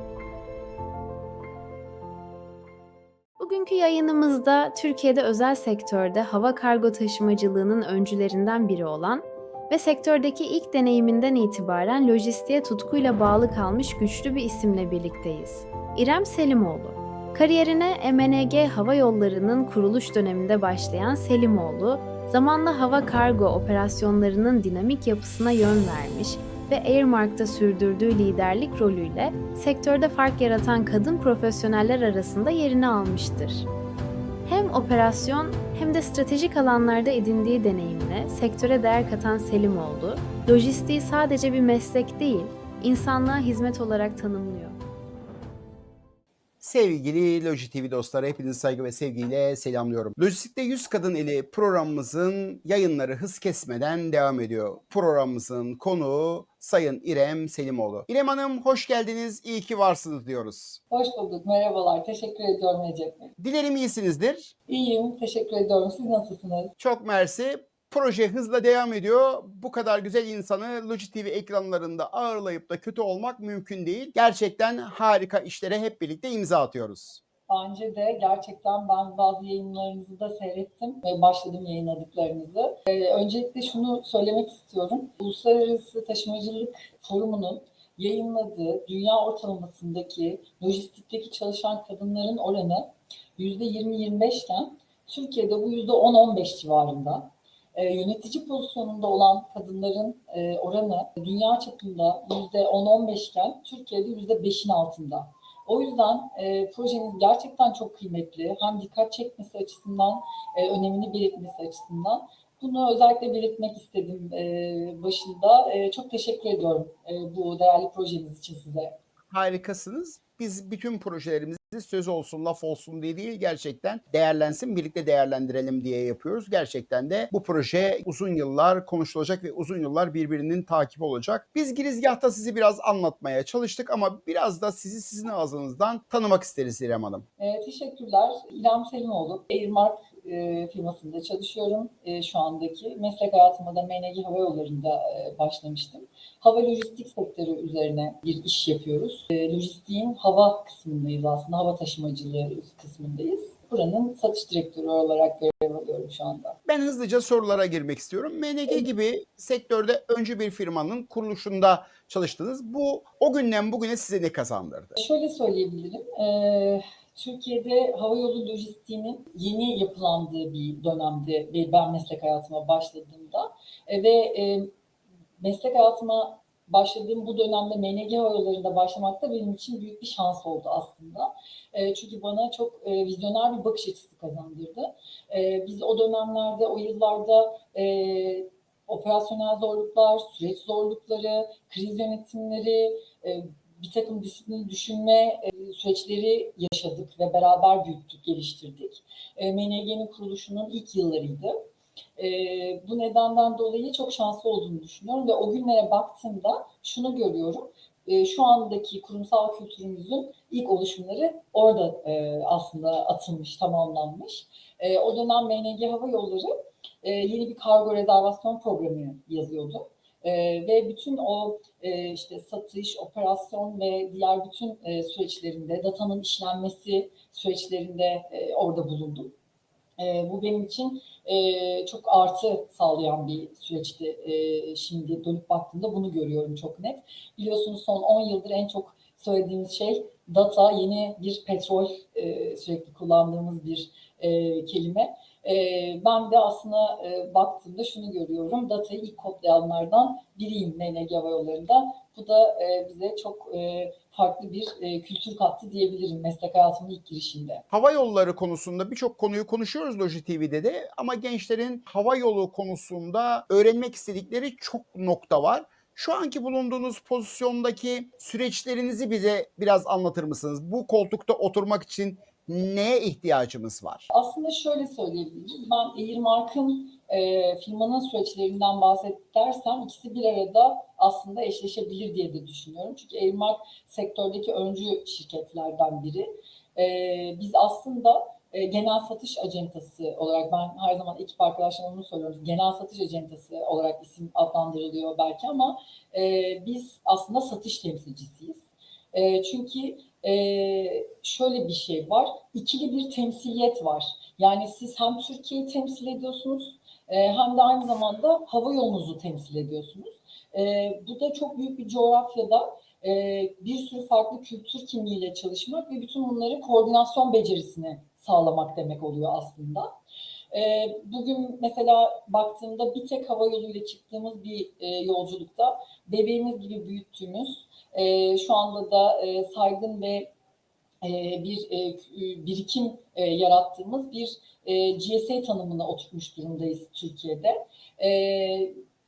Bugünkü yayınımızda Türkiye'de özel sektörde hava kargo taşımacılığının öncülerinden biri olan ve sektördeki ilk deneyiminden itibaren lojistiğe tutkuyla bağlı kalmış güçlü bir isimle birlikteyiz. İrem Selimoğlu. Kariyerine MNG Hava Yolları'nın kuruluş döneminde başlayan Selimoğlu, zamanla hava kargo operasyonlarının dinamik yapısına yön vermiş ve Airmark'ta sürdürdüğü liderlik rolüyle sektörde fark yaratan kadın profesyoneller arasında yerini almıştır. Hem operasyon hem de stratejik alanlarda edindiği deneyimle sektöre değer katan Selimoğlu, lojistiği sadece bir meslek değil, insanlığa hizmet olarak tanımlıyor. Sevgili Loji TV dostları hepinizi saygı ve sevgiyle selamlıyorum. Lojistikte 100 Kadın Eli programımızın yayınları hız kesmeden devam ediyor. Programımızın konuğu Sayın İrem Selimoğlu. İrem Hanım hoş geldiniz, iyi ki varsınız diyoruz. Hoş bulduk. Merhabalar. Teşekkür ediyorum Recep Bey. Dilerim iyisinizdir. İyiyim. Teşekkür ediyorum. Siz nasılsınız? Çok mersi. Proje hızla devam ediyor. Bu kadar güzel insanı Loji TV ekranlarında ağırlayıp da kötü olmak mümkün değil. Gerçekten harika işlere hep birlikte imza atıyoruz. Bence de gerçekten ben bazı yayınlarınızı da seyrettim ve başladım yayınladıklarınızı. Ee, öncelikle şunu söylemek istiyorum. Uluslararası Taşımacılık Forumu'nun yayınladığı dünya ortalamasındaki lojistikteki çalışan kadınların oranı %20-25 iken Türkiye'de bu %10-15 civarında. E, yönetici pozisyonunda olan kadınların e, oranı dünya çapında %10-15 iken Türkiye'de %5'in altında. O yüzden e, projeniz gerçekten çok kıymetli. Hem dikkat çekmesi açısından, e, önemini belirtmesi açısından. Bunu özellikle belirtmek istedim e, başında. E, çok teşekkür ediyorum e, bu değerli projeniz için size. Harikasınız. Biz bütün projelerimizi söz olsun, laf olsun diye değil gerçekten değerlensin, birlikte değerlendirelim diye yapıyoruz. Gerçekten de bu proje uzun yıllar konuşulacak ve uzun yıllar birbirinin takibi olacak. Biz girizgahta sizi biraz anlatmaya çalıştık ama biraz da sizi sizin ağzınızdan tanımak isteriz İrem Hanım. E, teşekkürler. İrem Selimoğlu, Airmark e, firmasında çalışıyorum e, şu andaki. Meslek hayatıma da MNG Hava Yolları'nda e, başlamıştım. Hava lojistik sektörü üzerine bir iş yapıyoruz. E, lojistiğin hava kısmındayız aslında, hava taşımacılığı kısmındayız. Buranın satış direktörü olarak görev alıyorum şu anda. Ben hızlıca sorulara girmek istiyorum. MNG gibi sektörde öncü bir firmanın kuruluşunda çalıştınız. Bu o günden bugüne size ne kazandırdı? Şöyle söyleyebilirim. E, Türkiye'de havayolu lojistiğinin yeni yapılandığı bir dönemde ben meslek hayatıma başladığımda e, ve e, meslek hayatıma başladığım bu dönemde MNG Havayolları'nda başlamak da benim için büyük bir şans oldu aslında. E, çünkü bana çok e, vizyoner bir bakış açısı kazandırdı. Biz o dönemlerde, o yıllarda operasyonel zorluklar, süreç zorlukları, kriz yönetimleri, bir takım disiplin düşünme süreçleri yaşadık ve beraber büyüttük, geliştirdik. E, MNG'nin kuruluşunun ilk yıllarıydı. E, bu nedenden dolayı çok şanslı olduğunu düşünüyorum ve o günlere baktığımda şunu görüyorum. E, şu andaki kurumsal kültürümüzün ilk oluşumları orada e, aslında atılmış, tamamlanmış. E, o dönem MNG Hava Yolları e, yeni bir kargo rezervasyon programı yazıyordu. Ee, ve bütün o e, işte satış, operasyon ve diğer bütün e, süreçlerinde, datanın işlenmesi süreçlerinde e, orada bulundum. E, bu benim için e, çok artı sağlayan bir süreçti. E, şimdi dönüp baktığımda bunu görüyorum çok net. Biliyorsunuz son 10 yıldır en çok söylediğimiz şey data, yeni bir petrol e, sürekli kullandığımız bir e, kelime. E, ben de aslında e, baktığımda şunu görüyorum. Datayı ilk kodlayanlardan biriyim MNG Hava Yolları'nda. Bu da e, bize çok e, farklı bir e, kültür kattı diyebilirim meslek hayatımın ilk girişinde. Hava yolları konusunda birçok konuyu konuşuyoruz Loji TV'de de ama gençlerin hava yolu konusunda öğrenmek istedikleri çok nokta var. Şu anki bulunduğunuz pozisyondaki süreçlerinizi bize biraz anlatır mısınız? Bu koltukta oturmak için neye ihtiyacımız var? Aslında şöyle söyleyebiliriz. Ben Airmark'ın e, firmanın süreçlerinden bahsedersem ikisi bir arada aslında eşleşebilir diye de düşünüyorum. Çünkü Airmark sektördeki öncü şirketlerden biri. E, biz aslında e, genel satış acentası olarak ben her zaman ekip arkadaşlarıma onu söylüyorum. Genel satış acentası olarak isim adlandırılıyor belki ama e, biz aslında satış temsilcisiyiz. E, çünkü e, şöyle bir şey var, ikili bir temsiliyet var. Yani siz hem Türkiye'yi temsil ediyorsunuz e, hem de aynı zamanda hava yolunuzu temsil ediyorsunuz. E, bu da çok büyük bir coğrafyada e, bir sürü farklı kültür kimliğiyle çalışmak ve bütün bunları koordinasyon becerisini sağlamak demek oluyor aslında. Bugün mesela baktığımda bir tek hava yoluyla çıktığımız bir yolculukta bebeğimiz gibi büyüttüğümüz, e, şu anda da e, saygın ve e, bir e, birikim e, yarattığımız bir GSA tanımına oturtmuş durumdayız Türkiye'de. E,